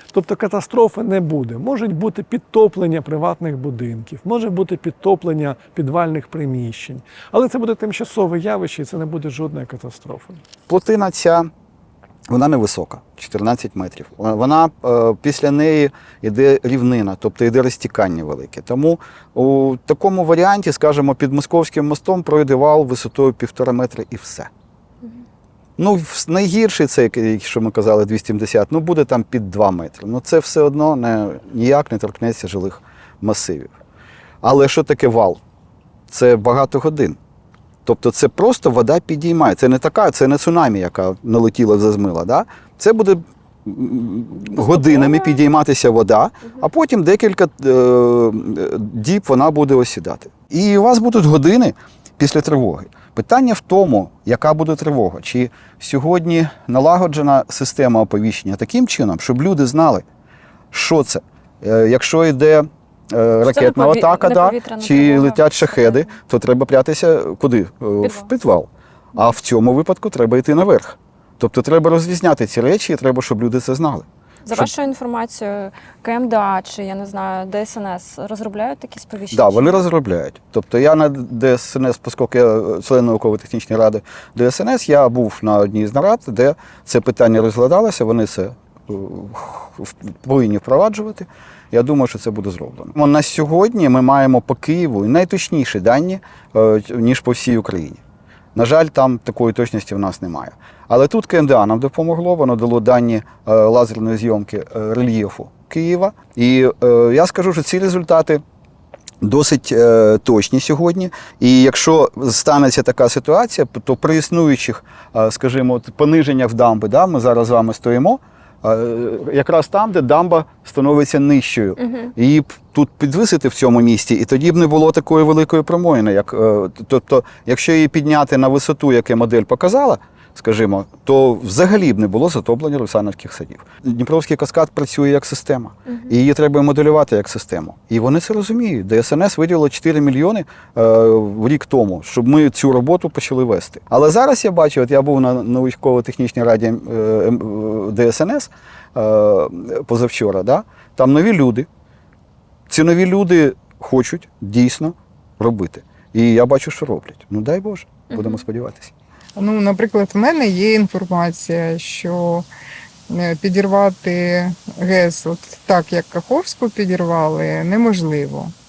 Тобто катастрофи не буде. Можуть бути підтоплення приватних будинків, може бути підтоплення підвальних приміщень, але це буде тимчасове явище, і це не буде жодної катастрофи. Плотина ця Вона невисока, 14 метрів. Вона е, після неї йде рівнина, тобто йде розтікання велике. Тому у такому варіанті, скажімо, під московським мостом пройде вал висотою півтора метра і все. Ну, найгірший це, що ми казали, 270, ну буде там під 2 метри. Ну це все одно не, ніяк не торкнеться жилих масивів. Але що таке вал? Це багато годин. Тобто це просто вода підіймає. Це не така, це не цунамі, яка налетіла зазмила. Да? Це буде годинами підійматися вода, а потім декілька е, е, діб вона буде осідати. І у вас будуть години після тривоги. Питання в тому, яка буде тривога. Чи сьогодні налагоджена система оповіщення таким чином, щоб люди знали, що це. Е, Якщо йде ракетна пові- атака, да, чи тривога, летять шахеди, то треба прятися куди? Е, В підвал. А в цьому випадку треба йти наверх. Тобто треба розрізняти ці речі, і треба, щоб люди це знали. За Щоб- вашою інформацією, КМДА чи я не знаю, ДСНС розробляють такі сповіщення? Так, да, вони розробляють. Тобто я на ДСНС, оскільки я член науково-технічної ради ДСНС, я був на одній з нарад, де це питання розглядалося, вони це е, повинні впроваджувати. Я думаю, що це буде зроблено. На сьогодні ми маємо по Києву найточніші дані, е, ніж по всій Україні. На жаль, там такої точності в нас немає. Але тут КМДА нам допомогло, воно дало дані е, лазерної зйомки е, рельєфу Києва. І е, я скажу, що ці результати досить е, точні сьогодні. І якщо станеться така ситуація, то при існуючих, е, скажімо, пониженнях в дамби, да, ми зараз з вами стоїмо. Е, Якраз там, де дамба становиться нижчою, її б тут підвисити в цьому місці, і тоді б не було такої великої промоїни. Як, е, тобто, якщо її підняти на висоту, яку модель показала, скажімо, то взагалі б не було затоплення русановських садів. Дніпровський каскад працює як система, і її треба моделювати як систему. І вони це розуміють. ДСНС виділило 4 мільйони е, в рік тому, щоб ми цю роботу почали вести. Але зараз я бачу, от я був на, на військово-технічній раді е, ем, е, ДСНС е, позавчора, да? там нові люди. Ці нові люди хочуть дійсно робити. І я бачу, що роблять. Ну дай Боже, будемо сподіватися. Ну, наприклад, в мене є інформація, що е, підірвати ГЕС, от так як Каховську підірвали, неможливо.